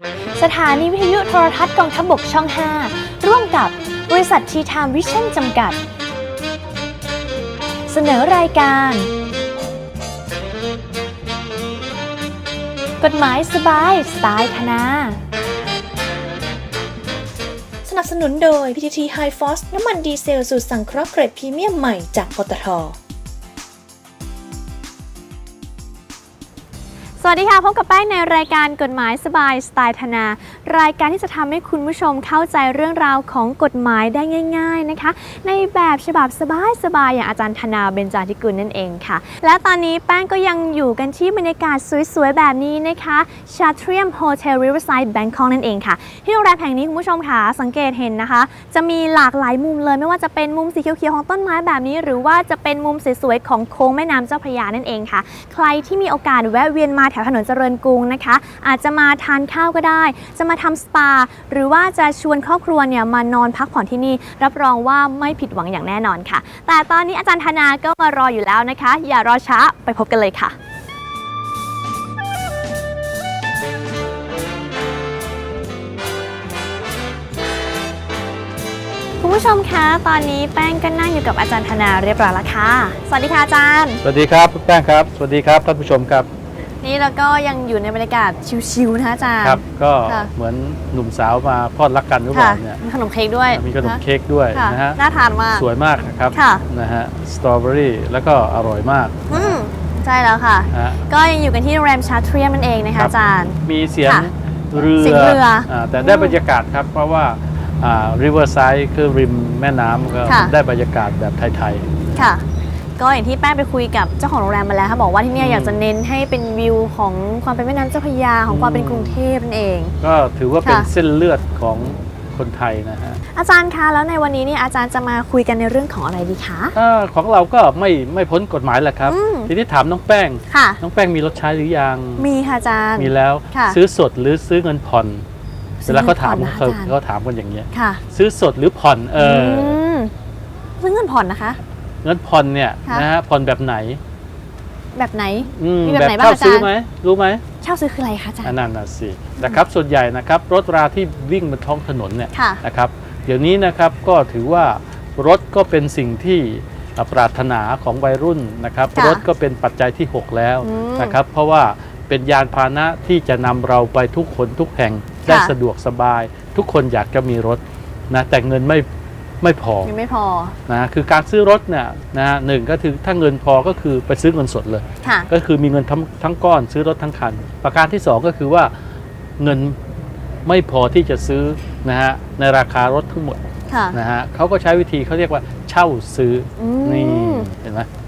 สถานีวิทยุโทรทัศน์กองทัพบกช่อง 5 ร่วมกับบริษัททีทามวิชั่นจำกัด เสนอรายการ กฎหมายสบาย สไตล์ธนา สนับสนุนโดย PTT High Force น้ำมันดีเซลสูตรสังเคราะห์เกรดพรีเมียมใหม่จากปตท สวัสดีค่ะพบกับแป้งในรายการกฎหมายสบายสไตล์ธนา รายการที่จะทำให้คุณผู้ชมเข้าใจเรื่องราวของกฎหมายได้ง่าย ๆนะคะ ในแบบฉบับสบายๆอย่างอาจารย์ธนาเบญจาธิกุลนั่นเองค่ะ และตอนนี้แป้งก็ยังอยู่กันที่บรรยากาศสวยๆแบบนี้นะคะชาเทียมโฮเทลริเวอร์ไซด์แบงคอกนั่นเองค่ะ ที่โรงแรมแห่งนี้คุณผู้ชมค่ะสังเกตเห็นนะคะ จะมีหลากหลายมุมเลยไม่ว่าจะเป็นมุมสีเขียวๆของต้นไม้แบบนี้ หรือว่าจะเป็นมุมสวยๆของโค้งแม่น้ำเจ้าพระยานั่นเองค่ะ ใครที่มีโอกาสแวะเวียนมาแถวถนนเจริญกรุงนะคะ อาจจะมาทานข้าวก็ได้ จะมาทำสปา หรือว่าจะชวนครอบครัวเนี่ยมานอนพักผ่อนที่นี่ รับรองว่าไม่ผิดหวังอย่างแน่นอนค่ะ แต่ตอนนี้อาจารย์ธนาก็มารออยู่แล้วนะคะ อย่ารอช้าไปพบกันเลยค่ะคุณผู้ชมคะตอนนี้แป้งก็นั่งอยู่กับอาจารย์ธนาเรียบร้อยแล้วค่ะ สวัสดีค่ะอาจารย์ สวัสดีครับคุณแป้งครับ สวัสดีครับท่านผู้ชมครับ นี่เราก็ยังอยู่ในบรรยากาศชิวๆนะคะอาจารย์ ครับ ก็ค่ะเหมือนหนุ่มสาวมาพลอดรักกันหรือเปค่ะล่าเนี่ยมีขนมเค้กด้วยมีขนมะเค้กด้วยค่ะนะฮะน่าทานมาก สวยมากนะครับค่ะ นะฮะสตรอเบอรี่แล้วก็อร่อยมากอืมใช่แล้วค่ะ นะฮะ ก็ยังอยู่กันที่โรงแรมชาเทียมนั่นเองนะครัคะบ อาจารย์ มีเสียงค่ะเรือเสียงเรืออ่าแต่ได้อืมบรรยากาศครับ เพราะว่าริเวอร์ไซด์คือริมแม่น้ำก็ค่ะ ได้บรรยากาศแบบไทยค่ะ ก็อย่างที่แป้งไปคุยกับเจ้าของโรงแรมมาแล้วค่ะบอกว่าที่เนี่ยอืมอยากจะเน้นให้เป็นวิวของความเป็นแม่น้ำเจ้าพระยาของความเป็นกรุงเทพนั่นเองๆก็ถือว่าเป็นค่ะ เส้นเลือดของคนไทยนะฮะ อาจารย์คะแล้วในวันนี้เนี่ยอาจารย์จะมาคุยกันในเรื่องของอะไรดีคะอ่าของเราก็ไม่ไม่พ้นกฎหมายแหละครับ อืมทีนี้ถามน้องแป้ง ค่ะ น้องแป้งมีรถใช้หรือยัง มีค่ะอาจารย์ มีแล้ว ค่ะ ซื้อสดหรือซื้อเงินผ่อนซื้เวอลาเขาถามเงินผ่อนนะเขาอาจารย์เขาถามกันอย่างเงี้ย ค่ะซื้อสดหรือผ่อน เอออมซื้อเงินผ่อนนะคะ เงินผ่อนเนี่ยค่ะ นะฮะผ่อนแบบไหนแบบไหน อืมมีแบบไหนเช่าบ้างอาจารย์ ซื้อไหมรู้ไหมเช่าซื้อคืออะไรคะอาจารอันย์ นั้นน่ะสินะครับส่วนใหญ่นะครับรถราที่วิ่งบนท้องถนนเนี่ยค่ะ นะครับเดี๋ยวนี้นะครับก็ถือว่ารถก็เป็นสิ่งที่ปรารถนาของวัยรุ่นนะครับค่ะรถก็เป็นปัจจัยที่ 6 แล้วอืมนะครับเพราะว่าเป็นยานพาหนะที่จะนำเราไปทุกคนทุกแห่งได้ค่ะ สะดวกสบาย ทุกคนอยากจะมีรถนะแต่เงินไม่ ไม่พอยังไม่พอนะคือการซื้อรถเนี่ยนะฮะหนึ่งก็คือถ้าเงินพอก็คือไปซื้อเงินสดเลยค่ะก็คือมีเงินทั้งทั้งก้อนซื้อรถทั้งคัน ประการที่ 2 ก็คือว่าเงินไม่พอที่จะซื้อนะฮะในราคารถทั้งหมดค่ะนะฮะเขาก็ใช้วิธีเขาเรียกว่าเช่าซื้ออมนี่เห็นไหม